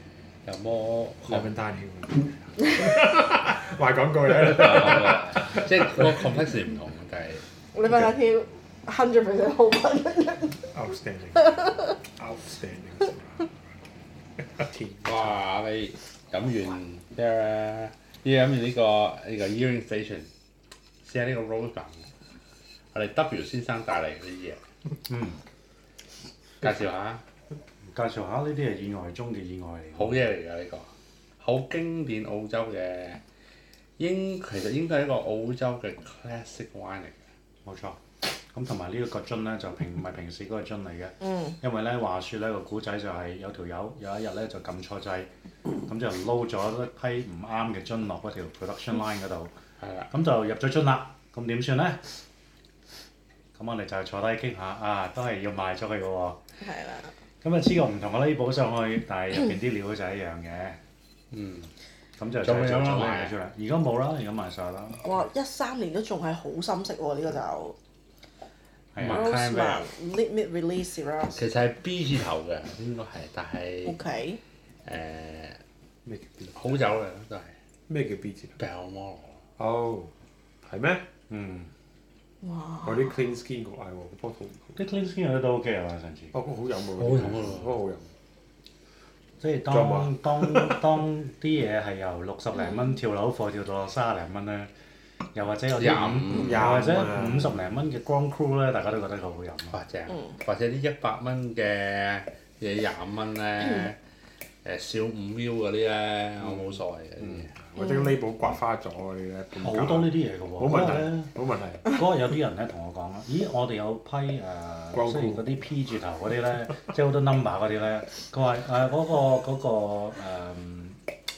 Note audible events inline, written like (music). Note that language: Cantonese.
有 more 兩分單 (laughs) 添。賣廣告咧， (laughs) 即係個 complexity 唔同，但係你問下條 hundred percent 好品， outstanding。outstanding。甜哇！你飲完咩啊？依家飲完呢、個呢、個 Earing Station，試下呢個 Rose b 我哋 W 先生帶嚟嘅嘢，嗯，介紹下，介紹下呢啲係意外中嘅意外嚟。好嘢嚟㗎呢個，好經典澳洲嘅，應其實應該係一個澳洲嘅 classic wine 嚟嘅。冇錯。咁同埋呢一個樽咧就平唔係平時嗰個樽嚟嘅，嗯，因為咧話説咧個古仔就係有條友有一日咧就撳錯掣， (coughs) 咁就撈咗一批唔啱嘅樽落嗰條 production line 嗰度，嗯係啦，咁就入咗樽啦。咁點算咧？咁我哋就坐低傾下啊，都係要賣咗佢嘅喎。係啦。咁啊黐個唔同嘅 label 上去，但係入邊啲料就一樣嘅。嗯，咁就仲有製作咗冇呢賣啊樣嘢出嚟。而家冇啦，而家賣晒啦。哇！一三年都仲係好深色喎，呢個就嗯係啊， Maclaren Roseman Limit Release Shiraz。其實係 B 字頭嘅，應該係，但係 O 誒、 K，咩叫 B？好酒嚟都係咩叫 B 字？ Belmore，哦，係咩？嗯，哇！我啲 clean skin 個嗌喎，個 bottle。啲 clean skin 都 OK 啊，上次。哦，好飲喎。好飲啊好好飲。即係仲有冇啊當當 (laughs) 當啲嘢係由六十零蚊跳樓貨跳到落三十零蚊咧，又或者有啲廿五又或者廿五啊五十零蚊嘅 Grand Cru 咧，大家都覺得佢好飲。啊或者或者啲一百蚊嘅嘢廿五蚊咧，誒少五 U 嗰啲咧，我冇所謂嘅啲嘢。或者 label 刮花咗嗰啲咧，半價好多呢啲嘢嘅喎。冇問不過咧題，冇問題。嗰日有啲人咧同我講啦，咦，我哋有批誒，光顧即係嗰啲 P 字頭嗰啲咧， (laughs) 即係好多 number 嗰啲咧，佢話誒嗰個嗰個誒